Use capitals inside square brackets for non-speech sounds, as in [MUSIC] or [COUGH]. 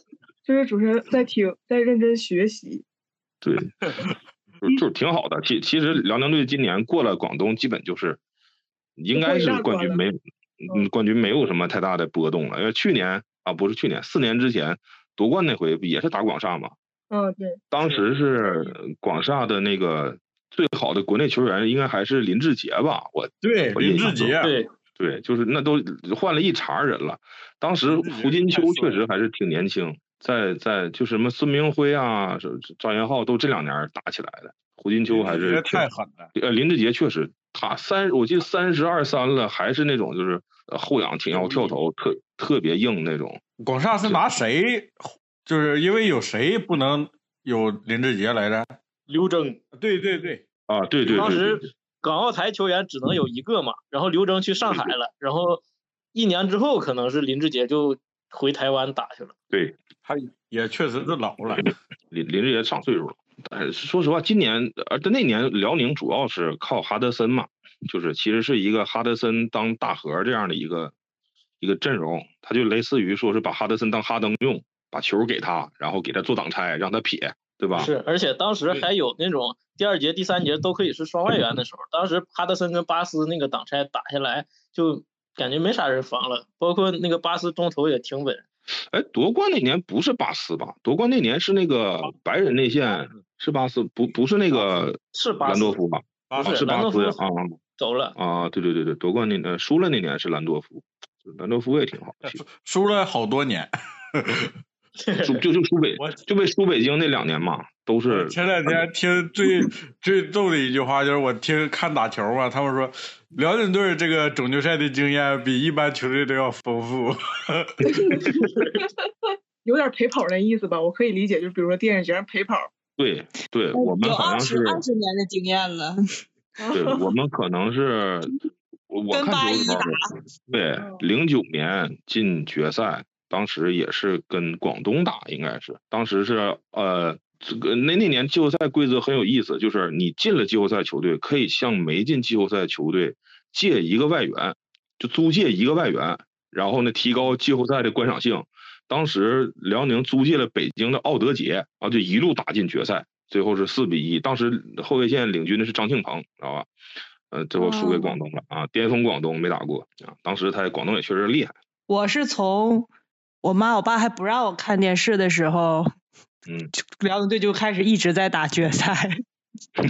就是主持人在听，在认真学习。对，就是就是挺好的。其其实辽宁队今年过了广东，基本就是应该是冠军没，嗯，冠军没有什么太大的波动了。因为去年啊，不是去年，四年之前夺冠那回不也是打广厦嘛，嗯，对，当时是广厦的那个最好的国内球员应该还是林志杰吧？我对，我林印志象中杰，啊对，对，就是那都换了一茬人了。当时林志杰太胡金秋帅确了实还是挺年轻，在在就是什么孙明辉啊、是赵元昊都这两年儿打起来的。胡金秋还林志是杰挺太狠了。呃，林志杰确实，他三，我记得三十二三了，还是那种就是呃后仰挺腰跳投特特别硬那种。广厦是拿谁？就是因为有谁不能有林志杰来着？刘铮对对对，啊，对对当对对嗯时港澳台球员只能有一个嘛，然后刘铮去上海了，然后一年之后可能是林志杰就回台湾打去了。对，他也确实是老了。林林志杰上岁数了，但是说实话，今年呃，但那年辽宁主要是靠哈德森嘛，就是其实是一个哈德森当大核这样的一个一个阵容，他就类似于说是把哈德森当哈登用，把球给他，然后给他做挡拆，让他撇，对吧？是，而且当时还有那种第二节、第三节都可以是双外援的时候，当时哈德森跟巴斯那个挡拆打下来，就感觉没啥人防了，包括那个巴斯中投也挺稳。哎，夺冠那年不是巴斯吧？夺冠那年是那个白人内线是巴斯，不不是那个是巴兰斯多夫吧？巴啊，斯是兰巴多斯夫啊走了，啊！对对对对，夺冠那年输了那年是兰多夫，兰多夫也挺好，其实输了好多年。输就就输北我就被输北京那两年嘛，都是前两天听最最逗的一句话，就是我听看打球嘛，他们说辽宁队这个总决赛的经验比一般球队都要丰富。 [LAUGHS] 有点陪跑那意思吧，我可以理解。就比如说电影节上陪跑，对对，我们嗯有好二像十是二十年的经验了，对，我们可能 [LAUGHS] 是我我跟看八一球的时候打，嗯对，零九年进决赛，当时也是跟广东打，应该是当时是呃，这个那那年季后赛规则很有意思，就是你进了季后赛球队，可以向没进季后赛球队借一个外援，就租借一个外援，然后呢提高季后赛的观赏性。当时辽宁租借了北京的奥德杰，啊，就一路打进决赛，最后是四比一。当时后卫线领军的是张庆鹏，知道吧？呃，最后输给广东了啊，巅峰广东没打过啊。当时他广东也确实厉害，我是从我妈我爸还不让我看电视的时候，嗯，辽宁队就开始一直在打决赛。 [LAUGHS]